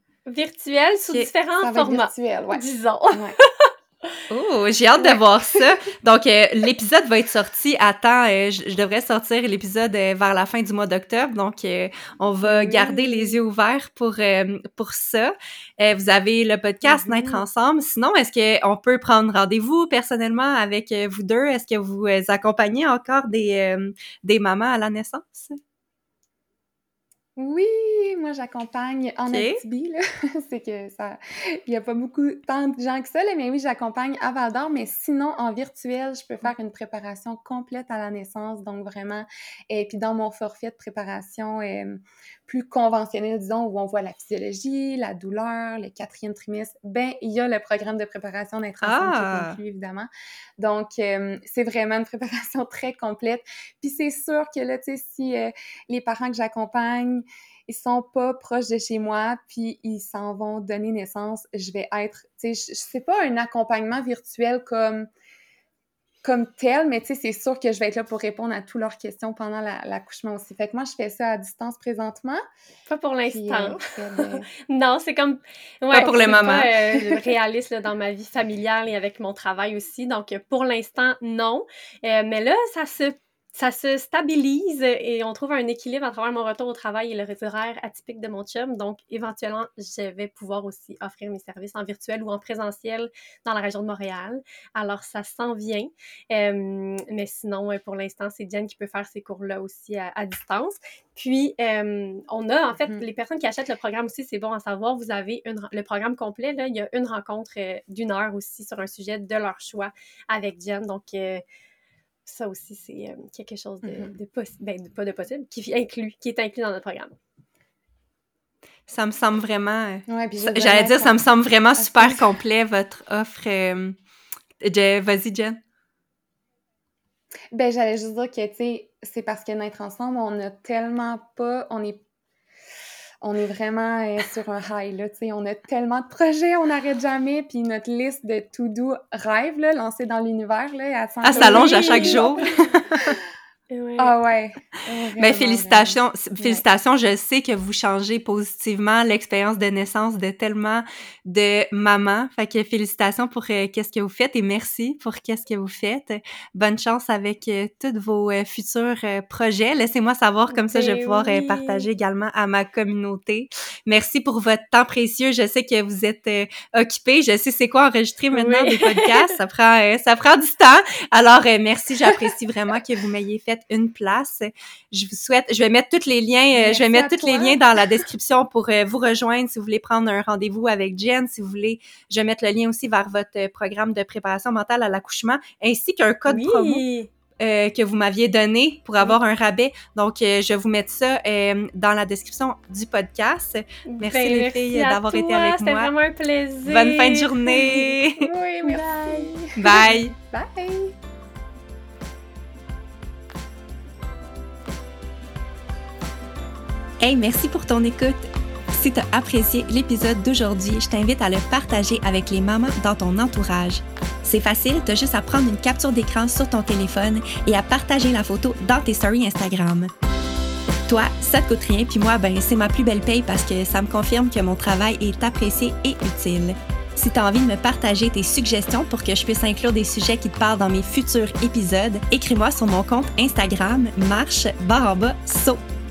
Virtuel sous différents Ça va être formats, virtuel, ouais. disons. Ouais. Oh, j'ai hâte de voir ça. Donc, euh, l'épisode va être sorti à temps. euh, je, je devrais sortir l'épisode euh, vers la fin du mois d'octobre. Donc, euh, on va Oui. garder les yeux ouverts pour, pour ça. Vous avez le podcast Mhm. Naître Ensemble. Sinon, est-ce qu'on peut prendre rendez-vous personnellement avec vous deux? Est-ce que vous accompagnez encore des, des mamans à la naissance? Oui, moi j'accompagne en Ok. Abitibi, là. c'est que ça, il y a pas beaucoup tant de gens que ça, là, mais oui, j'accompagne à Val d'Or, mais sinon en virtuel, je peux faire une préparation complète à la naissance, donc vraiment, et puis dans mon forfait de préparation euh, plus conventionnel, disons, où on voit la physiologie, la douleur, le quatrième trimestre, ben il y a le programme de préparation d'être qui Ah! est inclus, évidemment. Donc, euh, c'est vraiment une préparation très complète. Puis c'est sûr que là, tu sais, si euh, les parents que j'accompagne, ils sont pas proches de chez moi, puis ils s'en vont donner naissance, je vais être, tu sais, sais pas un accompagnement virtuel comme comme tel, mais tu sais, c'est sûr que je vais être là pour répondre à toutes leurs questions pendant l'accouchement aussi. Fait que moi, je fais ça à distance présentement. Pas pour l'instant. Euh, non, c'est comme... Ouais, pas pour mamans. Pas, euh, réaliste là, dans ma vie familiale et avec mon travail aussi. Donc, pour l'instant, non. Euh, mais là, ça se ça se stabilise et on trouve un équilibre à travers mon retour au travail et le horaire atypique de mon chum. Donc, éventuellement, je vais pouvoir aussi offrir mes services en virtuel ou en présentiel dans la région de Montréal. Alors, ça s'en vient. mais sinon, pour l'instant, c'est Diane qui peut faire ces cours-là aussi à, distance. Puis, on a, en fait, mm-hmm. les personnes qui achètent le programme aussi, c'est bon à savoir, vous avez le programme complet, là, il y a une rencontre euh, d'une heure aussi sur un sujet de leur choix avec Diane. Donc, euh, ça aussi, c'est euh, quelque chose de, mm-hmm. possible, ben, pas de possible, qui, inclut, qui est inclus dans notre programme. Ça me semble vraiment. Euh, j'allais dire, ça me semble vraiment super complet, votre offre. Euh, vas-y, Jen. Ben, j'allais juste dire que, tu sais, c'est parce que Naître Ensemble, on n'a tellement pas. On est on est vraiment euh, sur un high, là, tu sais, on a tellement de projets, on n'arrête jamais, puis notre liste de to-do rêve, là, lancée dans l'univers, là, à s'allonge à chaque jour. Ah ouais. Mais félicitations, félicitations. Je sais que vous changez positivement l'expérience de naissance de tellement de mamans. Fait que félicitations pour euh, qu'est-ce que vous faites et merci pour qu'est-ce que vous faites. Bonne chance avec euh, tous vos euh, futurs projets. Laissez-moi savoir comme ça je vais ben pouvoir partager également à ma communauté. Merci pour votre temps précieux. Je sais que vous êtes occupés. Je sais c'est quoi enregistrer maintenant des podcasts. ça prend ça prend du temps. Alors merci, j'apprécie vraiment que vous m'ayez fait une place. Je vous souhaite, je vais mettre tous les liens, euh, je vais mettre tous les liens dans la description pour euh, vous rejoindre si vous voulez prendre un rendez-vous avec Jen, si vous voulez, je vais mettre le lien aussi vers votre programme de préparation mentale à l'accouchement, ainsi qu'un code promo. Euh, que vous m'aviez donné pour avoir un rabais. Donc, je vais vous mettre ça dans la description du podcast. Merci ben, les filles d'avoir été avec moi. C'était vraiment un plaisir. Bonne fin de journée. oui, merci. Bye. Bye. Hey, merci pour ton écoute. Si tu as apprécié l'épisode d'aujourd'hui, je t'invite à le partager avec les mamans dans ton entourage. C'est facile, tu as juste à prendre une capture d'écran sur ton téléphone et à partager la photo dans tes stories Instagram. Toi, ça te coûte rien, puis moi, ben, c'est ma plus belle paye parce que ça me confirme que mon travail est apprécié et utile. Si tu as envie de me partager tes suggestions pour que je puisse inclure des sujets qui te parlent dans mes futurs épisodes, écris-moi sur mon compte Instagram marche barre en bas saut.